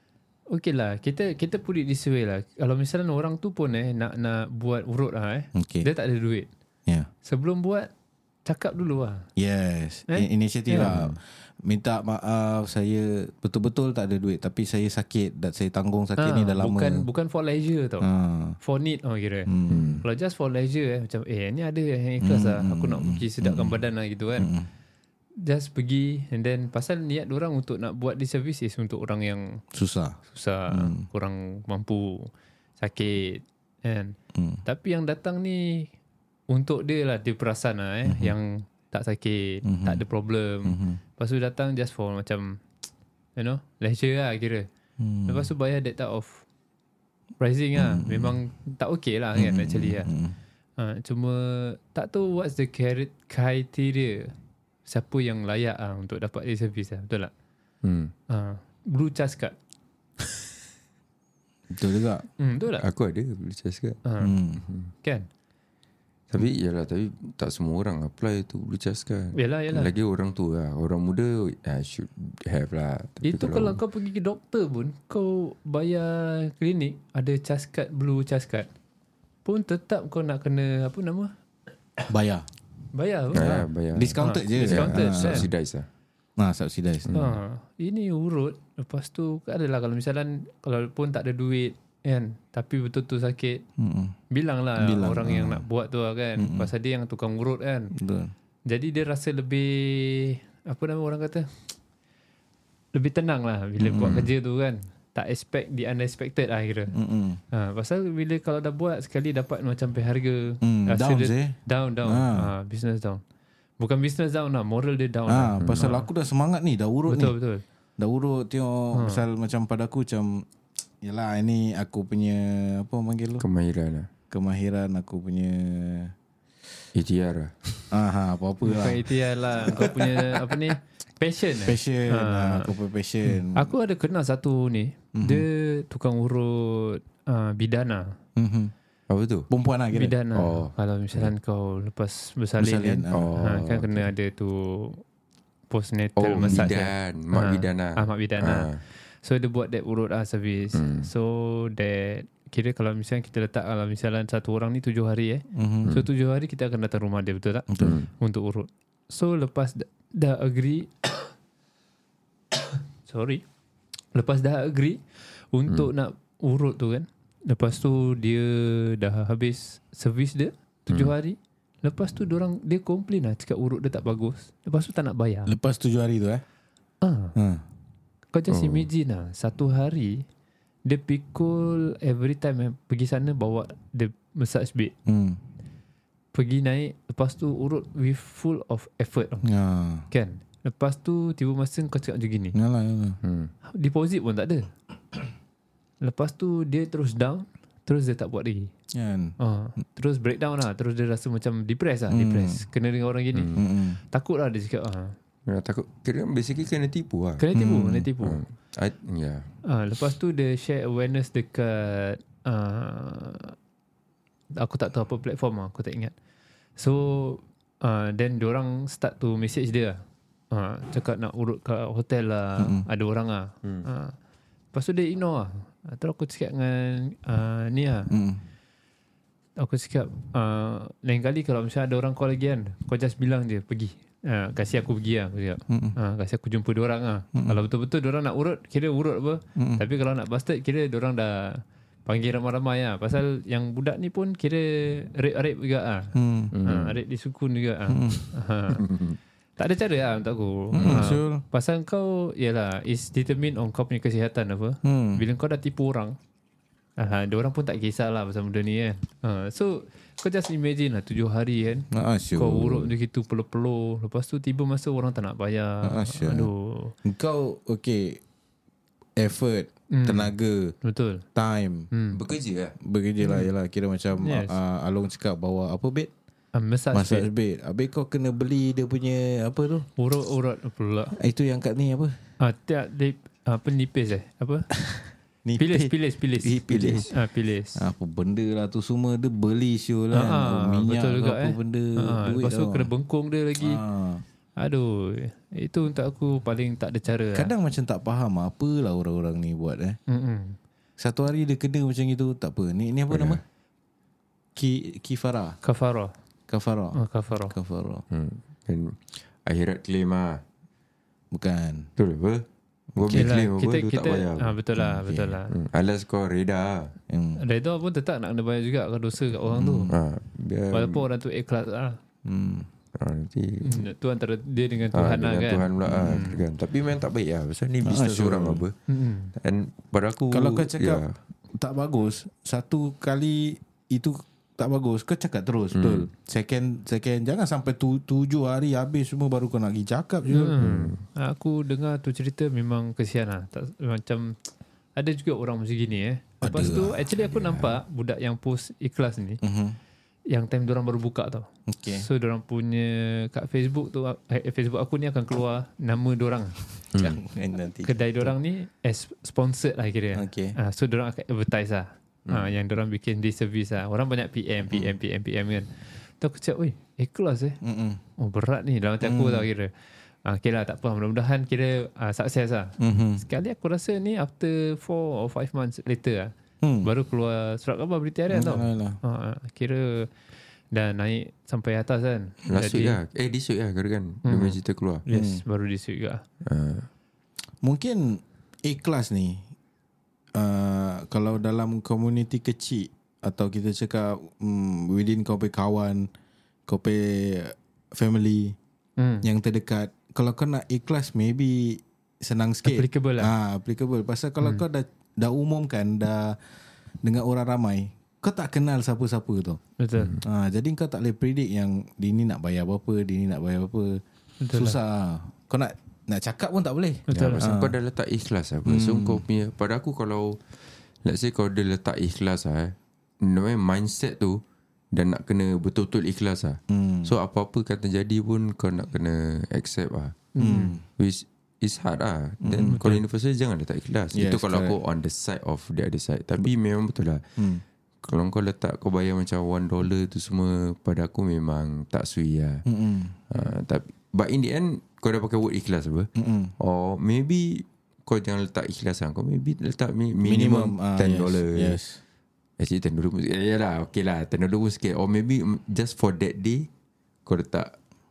Okay lah Kita kita put it this way lah Kalau misalnya orang tu pun eh Nak nak buat urut lah eh Okay Dia tak ada duit Yeah Sebelum buat Cakap dulu lah Ya. Yes Eh? eh? Inisiatif yeah. lah Minta maaf Saya betul-betul tak ada duit Tapi saya sakit dan Saya tanggung sakit Ah, ni dah lama Bukan bukan for leisure tau Ah. For need oh kira Hmm. Kalau just for leisure eh Macam eh ni ada yang ikhlas lah Aku Hmm. nak pergi sedapkan badan lah gitu kan Just pergi And then Pasal niat orang untuk nak buat this service Is untuk orang yang Susah susah Kurang mampu Sakit Kan hmm. Tapi yang datang ni untuk dia lah dia perasan lah eh mm-hmm. yang tak sakit, mm-hmm. tak ada problem. Hmm. Mm-hmm. Lepas tu datang just for macam you know, leisure lah kira. Mm. Lepas tu bayar that type of pricing lah. Mm-hmm. Memang tak okay lah kan mm-hmm. actually lah. Mm-hmm. Ha, cuma tak tahu what's the cari- criteria siapa yang layak lah untuk dapat this service lah. Betul tak? Hmm. Ha, blue charge card. Betul juga Hmm, betul tak? Aku ada boleh charge card. Ha, hmm. kan? Tapi yalah tapi tak semua orang apply tu boleh charge card. Yalah, yalah. Lagi orang tu lah Orang muda I should have lah Tapi Itu kalau kau pergi ke doktor pun Kau bayar klinik Ada cas card Blue cas card Pun tetap kau nak kena Apa nama Bayar Bayar apa ah, Bayar Discounted Ah, je discounted. Ah. Subsidize lah Nah subsidized ha, Ini urut Lepas tu Adalah kalau misalnya Kalau pun tak ada duit Kan Tapi betul-betul sakit hmm. Bilang lah Bilang, Orang yang nak buat tu lah kan Pasal dia yang tukang urut kan Betul Jadi dia rasa lebih apa nama orang kata? Lebih tenang lah bila buat kerja tu kan. Tak expect the unexpected lah kira. hmm. Ha, pasal bila kalau dah buat sekali dapat macam pay harga. Hmm, rasa down dia, sih. Down, down. Ha. Ha. business down. Bukan business down lah. Moral dia down Ah, lah. pasal aku dah semangat ni Dah urut ni Betul, Ha. betul. Dah urut tengok Pasal macam pada aku macam Yelah ini aku punya Apa panggil lu Kemahiran lah Kemahiran aku punya ATR lah Aha, apa-apa lah Bukan ATR lah. Kau punya apa ni? Passion. eh. Passion ha. Aku punya passion Aku ada kenal satu ni. Dia tukang urut uh, bidana. Mhm. Apa tu? Perempuan lah kira Bidana. Oh. Kalau misalnya kau lepas bersalin, Bersalin, kan. ah. Oh, ha, kan kena ada tu postnatal Oh, massage kan? bidan Mak Ah. bidan lah Ah, mak bidan Ha. lah. So dia buat that urut lah service. Hmm. So that kira kalau misalnya kita letak kalau misalnya satu orang ni tujuh hari eh. Mhm. Hmm. So tujuh hari kita akan datang rumah dia betul tak? hmm, Betul. Untuk urut. So lepas dah, dah agree sorry. Lepas dah agree untuk hmm. nak urut tu kan. Lepas tu dia dah habis servis dia tujuh hmm. hari. Lepas tu orang dia komplain lah cakap urut dia tak bagus. Lepas tu tak nak bayar. Lepas tujuh hari tu eh Ah. ha. Kau just oh. imagine lah Satu hari Dia pikul Every time eh, Pergi sana bawa The massage bed hmm. Pergi naik Lepas tu urut With full of effort tau. Ha. Kan Lepas tu Tiba masa kau cakap macam gini Yalah, yalah. hmm. Deposit pun tak ada Lepas tu Dia terus down Terus dia tak buat lagi Kan ah, Terus breakdown lah Terus dia rasa macam Depressed lah Hmm. Depressed Kena dengan orang gini Mm-mm. Takut lah dia cakap ah. Ya, takut kena basically kena tipu lah Kena tipu Kena tipu Hmm. I, yeah. Ah, lepas tu dia share awareness dekat uh, aku tak tahu apa platform lah, aku tak ingat. So uh, then orang start to message dia. Uh, cakap nak urut kat hotel lah, mm-hmm. ada orang lah. Mm. Uh, lepas tu dia ignore lah. Ah, Terus aku cakap dengan uh, ni lah. Mm. "Ah, Aku cakap uh, lain kali kalau misalnya ada orang call lagi kan, kau just bilang je pergi. uh, kasih aku pergi lah aku cakap. Uh, kasih aku jumpa diorang lah. Kalau betul-betul diorang nak urut, kira urut apa. Tapi kalau nak bastard, kira diorang dah panggil ramai-ramai lah. Pasal yang budak ni pun kira rape-rape juga lah. Hmm. Uh, rape disukun juga lah. Ha. Tak ada cara lah untuk aku. Ha. betul. Pasal kau, yelah, is determined on kau punya kesihatan apa. Hmm. Bila kau dah tipu orang, Aha, dia orang pun tak kisah lah pasal benda ni kan. Ha, so kau just imagine lah tujuh hari kan. Ah, sure. Kau urut macam gitu peluh-peluh. Lepas tu tiba masa orang tak nak bayar. Ah, sial. Aduh. Kau okay effort, Hmm. tenaga, Betul. time Hmm. Bekerja lah bekerja lah yalah kira macam yes. uh, Along cakap bawa apa bed Ah, massage massage Massage. bed habis kau kena beli dia punya apa tu Eh, Urut-urut pula. itu yang kat ni apa Ah, tiap lip, apa nipis eh? Apa? ni Pilis, pilis, pilis. Eh, pilis. Ah, pilis. apa benda lah tu semua dia beli sure lah Ah, minyak betul ke juga, apa eh. benda Ah, duit lepas tu tau. kena bengkung dia lagi. Ha. Ah. Aduh. Itu untuk aku paling tak ada cara. Kan- lah. kadang macam tak faham apalah orang-orang ni buat eh Hmm. Mm-mm. satu hari dia kena macam itu tak apa ni ni apa nama Ki, kifara Kafarah. kafara Ah, kafarah. kafara hmm. Dan akhirat claim lah bukan Betul apa? Kau boleh Okay lah, claim apa kita, tu kita, tak bayar ah, betul lah, betul lah. hmm. Alas kau reda lah yang Redha Hmm. pun tetap nak kena bayar juga kalau dosa kat orang tu. ha, biar, Walaupun orang tu ikhlas lah. hmm. ha, Nanti Hmm, tu antara dia ha, dengan Tuhan lah dengan kan. Tuhan pula lah kan. Tapi memang tak baik lah Pasal ni bisnes Hmm. Ah, sure. orang apa Hmm. Dan pada aku Kalau kau cakap ya, tak bagus, satu kali itu tak bagus, kau cakap terus hmm. betul. Second second jangan sampai tu, tujuh hari habis semua baru kau nak pergi cakap je. Hmm. Aku dengar tu cerita memang kesian lah. Tak, macam ada juga orang macam gini eh. Lepas tu actually aku nampak budak yang post ikhlas ni Mhm. yang time orang baru buka tau. Okay. So orang punya kat Facebook tu eh, Facebook aku ni akan keluar nama orang. Hmm. Jangan nanti. Kedai orang ni as sponsored lah Eh, kira. Okay. Hmm. Ah, so orang akan advertise lah. Ah, yang orang bikin this service lah. Orang banyak PM, PM, PM, PM kan. Tu aku cakap, oi, ikhlas eh. Mm-mm. Oh berat ni dalam hati Hmm. aku tau kira ah, Okay lah tak apa Mudah-mudahan kira ah, Sukses lah Mhm. Sekali aku rasa ni After 4 or 5 months later lah Hmm. Baru keluar Surat khabar berita harian tau Alah. ah, ah, Kira Dah naik Sampai atas kan Last week Jadi, lah Eh this week lah kira kan Dia Hmm. punya cerita keluar Ya. Yes Baru this week juga Ah, Mungkin ikhlas ni uh, kalau dalam komuniti kecil atau kita cakap um, within kau pe kawan, kau pe family hmm. yang terdekat, kalau kau nak ikhlas maybe senang sikit. Applicable lah Ah, applicable. Pasal kalau hmm. kau dah dah umumkan dah dengan orang ramai, kau tak kenal siapa-siapa tu. Betul Ah, jadi kau tak boleh predict yang dia ni nak bayar berapa, dia ni nak bayar berapa. Betul Susah. Lah. Kau nak nak cakap pun tak boleh. Ya, pasal kau dah letak ikhlas apa. So Hmm. kau punya pada aku kalau let's say kau dah letak ikhlas ah, eh, namanya mindset tu dan nak kena betul-betul ikhlas ah. Hmm. So apa-apa kan terjadi pun kau nak kena accept ah. Hmm. Which is hard ah. Then kalau university jangan letak ikhlas. Yes, Itu kalau correct. kau on the side of the other side. Tapi memang betul lah. Hmm. Hmm. Kalau kau letak kau bayar macam one dollar tu semua pada aku memang tak sui lah. Mm-mm. Uh, tapi but in the end kau dah pakai word ikhlas apa? Mm-mm. Or maybe kau jangan letak ikhlas lah. Kau maybe letak mi- minimum, ah, $10. Yes. Actually $10 pun sikit. Eh, Yalah, okay lah. $10 pun sikit. Or maybe mm, just for that day, kau letak